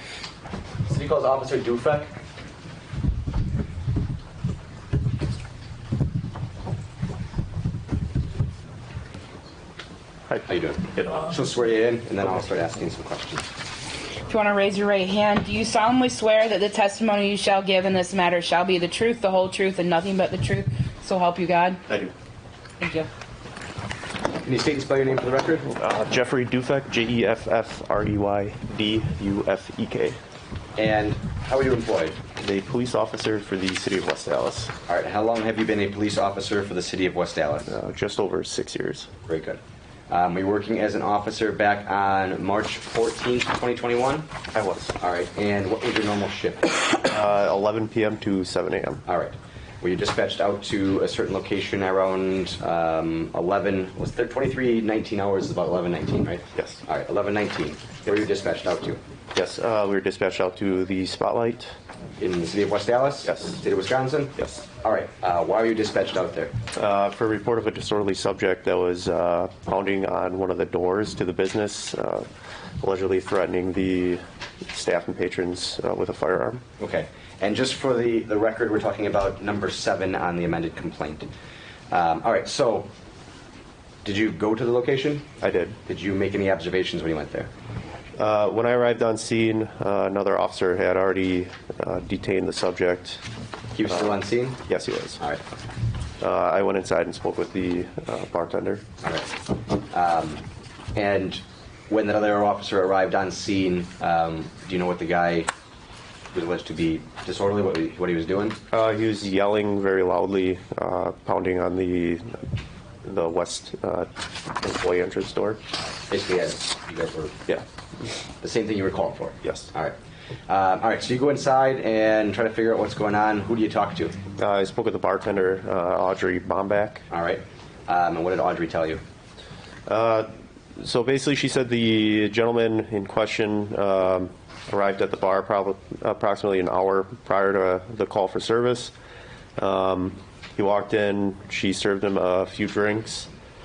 City Calls Officer Dufek. Hi, how you doing? She'll swear you in, and then I'll start asking some questions. If you want to raise your right hand, do you solemnly swear that the testimony you shall give in this matter shall be the truth, the whole truth, and nothing but the truth? So help you God. I do. Thank you. Can you state and spell your name for the record? Uh, Jeffrey Dufek, J E F F R E Y D U F E K, And how are you employed? the police officer for the city of West Dallas, All right, how long have you been a police officer for the city of West Dallas? uh, just over six years. Very good. Um, were you working as an officer back on March 14th, 2021? I was. All right, and what was your normal shift? Uh, 11 p.m. to 7 a.m. All right. Were you dispatched out to a certain location around um, 11, was there 23, 19 hours, is about 11, 19, right? Yes. All right, 11, 19. Where were you dispatched out to? Yes, uh, we were dispatched out to the spotlight. In the city of West Dallas? Yes. State of Wisconsin? Yes. All right, uh, why were you dispatched out there? Uh, for a report of a disorderly subject that was uh, pounding on one of the doors to the business, uh, allegedly threatening the staff and patrons uh, with a firearm. Okay. And just for the, the record, we're talking about number seven on the amended complaint. Um, all right, so did you go to the location? I did. Did you make any observations when you went there? Uh, when I arrived on scene, uh, another officer had already uh, detained the subject. He was still on scene? Yes, he was. All right. Uh, I went inside and spoke with the uh, bartender. All right. Um, and when that other officer arrived on scene, um, do you know what the guy was alleged to be disorderly, what he, what he was doing? Uh, he was yelling very loudly, uh, pounding on the the west uh, employee entrance door. Basically, as you guys were Yeah. the same thing you were calling for? Yes. All right. Um, all right, so you go inside and try to figure out what's going on. Who do you talk to? Uh, I spoke with the bartender, uh, Audrey Bombach. All right. Um, and what did Audrey tell you? So basically, she said the gentleman in question um, arrived at the bar prob- approximately an hour prior to the call for service. Um, he walked in, she served him a few drinks.